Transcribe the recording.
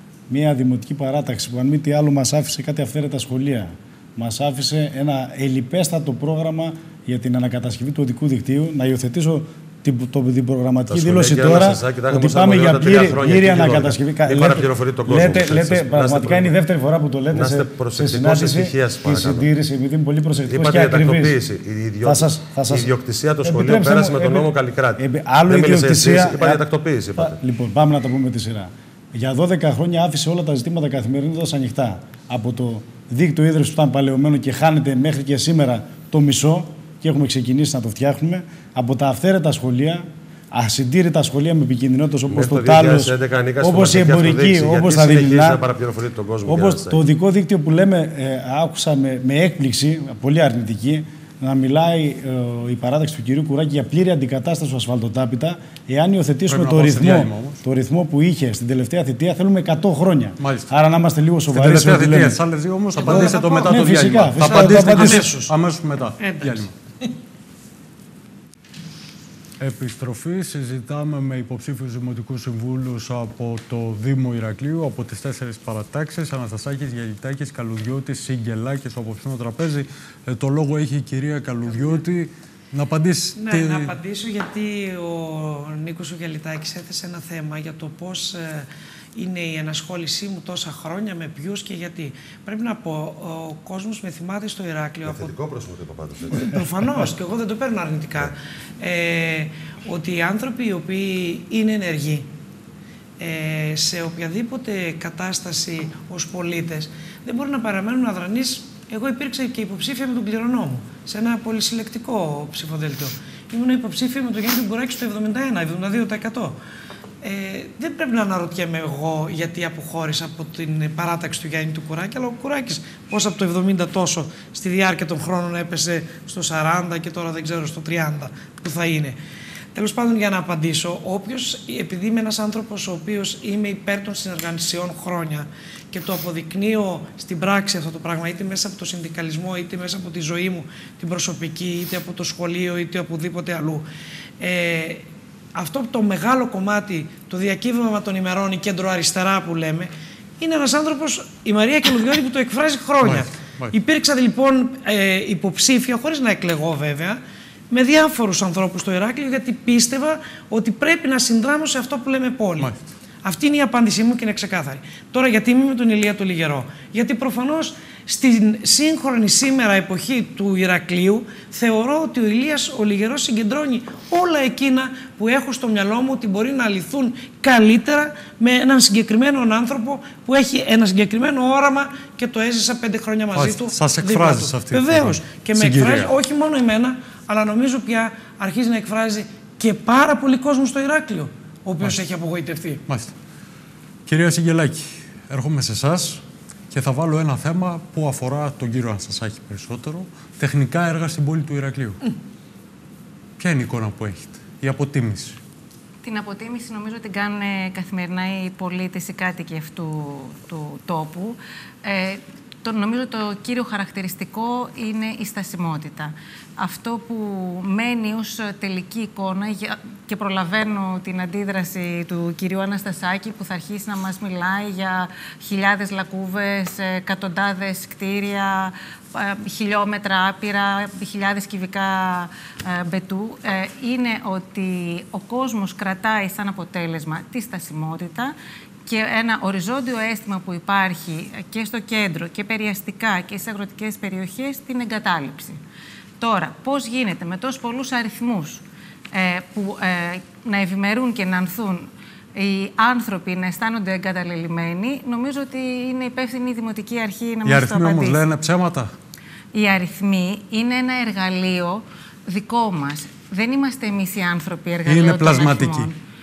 μια δημοτική παράταξη που αν μη τι άλλο μας άφησε κάτι αυθαίρετα σχολεία, μας άφησε ένα ελιπέστατο πρόγραμμα για την ανακατασκευή του οδικού δικτύου, να υιοθετήσω την, το, την προγραμματική Τα δήλωση σχολεία, τώρα κύριε Ασασάκη, τα ότι είχαμε πάμε σαν για αρμοδιότητα πλήρη, τρία χρόνια πλήρη και γύρω. ανακατασκευή. Μην Κα- λέτε- παραπληροφορείτε τον κόσμο, λέτε, ξέρετε, λέτε, σας. Να είστε πραγματικά είναι η προσεκτικοί. δεύτερη φορά που το λέτε Να είστε σε, σε προσεκτικός συνάντηση. ησυχίας, Η παρακαλώ. συντήρηση, επειδή είμαι πολύ προσεκτικός Είπατε και για ακριβής. τακτοποίηση. Η ιδιω- Θα σας- θα σας- η ιδιοκτησία των σχολείων Επιτρέψτε πέρασε μου, με τον επι- νόμο Καλλικράτη. επι- Άλλο Δεν μίλησε ιδιοκτησία. εσείς, είπα για ε, τακτοποίηση. είπατε. θα- Λοιπόν, πάμε να τα πούμε με τη σειρά. Για 12 χρόνια άφησε όλα τα ζητήματα καθημερινότητας ανοιχτά. Από το δίκτυο ίδρυσης που ήταν παλαιωμένο και χάνεται μέχρι και σήμερα το μισό και έχουμε ξεκινήσει να το φτιάχνουμε. Από τα αυθαίρετα σχολεία, ασυντήρητα σχολεία με επικίνδυνοτητε όπως Μέχρι το το Τάλος, 2011 ανήκα στο όπως η Μαρσική εμπορική, Αυτοδιοίκηση. όπως Γιατί τα συνεχίζει δειλινά. να παραπληροφορείτε τον κόσμο, Όπως κύριε το Ασασάκη. οδικό δίκτυο που λέμε, ε, άκουσα με, με έκπληξη, πολύ αρνητική, να μιλάει ε, η παράταξη του κυρίου Κουράκη για πλήρη αντικατάσταση του ασφαλτοτάπητα. Εάν υιοθετήσουμε Πρέπει το να πάω σε ρυθμό, διάλειμμα όμως. το ρυθμό που είχε στην τελευταία θητεία, θέλουμε 100 χρόνια. Μάλιστα. Άρα να είμαστε λίγο Στην σοβαροί σε τελευταία ό,τι θητεία, λέμε. τι άλλε δύο όμω, απαντήστε το μετά Ναι, το φυσικά, διάλειμμα. φυσικά, Θα απαντήσετε θα και απαντήσω. εσείς αμέσως μετά. Εντάξει. Διάλειμμα. Επιστροφή. Συζητάμε με υποψήφιους δημοτικούς συμβούλους από το Δήμο Ηρακλείου, από τις τέσσερις παρατάξεις, Αναστασάκης, Γελιτάκης, Καλουδιώτης, Σιγκελάκης, στο απόψινό τραπέζι. Ε, το λόγο έχει η κυρία Καλουδιώτη. Να απαντήσει. Ναι, να απαντήσω γιατί ο Νίκος ο έθεσε ένα θέμα για το πώς ε, είναι η ενασχόλησή μου τόσα χρόνια, με ποιους και γιατί. Πρέπει να πω, ο κόσμος με θυμάται στο Ηράκλειο. Από... Θετικό πρόσωπο το είπα πάντως. Προφανώς, και εγώ δεν το παίρνω αρνητικά. Ε, ότι οι άνθρωποι οι οποίοι είναι ενεργοί ε, σε οποιαδήποτε κατάσταση ως πολίτες δεν μπορούν να παραμένουν αδρανείς. Εγώ υπήρξα και υποψήφια με τον κληρονό μου σε ένα πολυσυλλεκτικό ψηφοδέλτιο. Ήμουν υποψήφια με τον Γιάννη Μπουράκη στο 71, 72%. Ε, δεν πρέπει να αναρωτιέμαι εγώ γιατί αποχώρησα από την παράταξη του Γιάννη του Κουράκη, αλλά ο Κουράκης πώς από το 70 τόσο στη διάρκεια των χρόνων έπεσε στο 40 και τώρα δεν ξέρω στο 30 που θα είναι. Τέλος πάντων, για να απαντήσω, όποιος, επειδή είμαι ένας άνθρωπος ο οποίος είμαι υπέρ των συνεργασιών χρόνια και το αποδεικνύω στην πράξη αυτό το πράγμα, είτε μέσα από το συνδικαλισμό, είτε μέσα από τη ζωή μου την προσωπική, είτε από το σχολείο, είτε οπουδήποτε αλλού. Ε, αυτό το μεγάλο κομμάτι, το διακύβευμα των ημερών, η κέντρο αριστερά που λέμε, είναι ένας άνθρωπος, η Μαρία Κελουδιώτη, που το εκφράζει χρόνια. Υπήρξα λοιπόν ε, υποψήφια, χωρίς να εκλεγώ βέβαια, με διάφορους ανθρώπους στο Ηράκλειο, γιατί πίστευα ότι πρέπει να συνδράμω σε αυτό που λέμε πόλη. Αυτή είναι η απάντησή μου και είναι ξεκάθαρη. Τώρα γιατί είμαι με τον Ηλία το Λιγερό; Γιατί προφανώς στην σύγχρονη σήμερα εποχή του Ηρακλείου θεωρώ ότι ο Ηλίας ο Λιγερός συγκεντρώνει όλα εκείνα που έχω στο μυαλό μου ότι μπορεί να λυθούν καλύτερα με έναν συγκεκριμένο άνθρωπο που έχει ένα συγκεκριμένο όραμα και το έζησα πέντε χρόνια μαζί του. Σας εκφράζει αυτή Βεβαίως. Και με εκφράζει όχι μόνο εμένα, αλλά νομίζω πια αρχίζει να εκφράζει και πάρα πολύ κόσμο στο Ηράκλειο, ο οποίος έχει απογοητευτεί. Μάλιστα. Κυρία Σιγελάκη, έρχομαι σε εσάς και θα βάλω ένα θέμα που αφορά τον κύριο Αναστασάκη περισσότερο. Τεχνικά έργα στην πόλη του Ηρακλείου. Ποια είναι η εικόνα που έχετε, η αποτίμηση; Την αποτίμηση νομίζω την κάνουν καθημερινά οι πολίτες, οι κάτοικοι αυτού του τόπου. Ε, το, νομίζω το κύριο χαρακτηριστικό είναι η στασιμότητα. Αυτό που μένει ως τελική εικόνα και προλαβαίνω την αντίδραση του κυρίου Αναστασάκη που θα αρχίσει να μας μιλάει για χιλιάδες λακκούβες, εκατοντάδες κτίρια, ε, χιλιόμετρα άπειρα, χιλιάδες κυβικά ε, μπετού, ε, είναι ότι ο κόσμος κρατάει σαν αποτέλεσμα τη στασιμότητα και ένα οριζόντιο αίσθημα που υπάρχει και στο κέντρο και περιαστικά και στις αγροτικές περιοχές, την εγκατάλειψη. Τώρα, πώς γίνεται με τόσους πολλούς αριθμούς ε, που ε, να ευημερούν και να ανθούν οι άνθρωποι να αισθάνονται εγκαταλελειμμένοι, νομίζω ότι είναι υπεύθυνη η Δημοτική Αρχή να μας το απαντήσει. Οι αριθμοί όμως λένε ψέματα. Οι αριθμοί είναι ένα εργαλείο δικό μας. Δεν είμαστε εμείς οι άνθρωποι εργαλείο Είναι πλασματικοί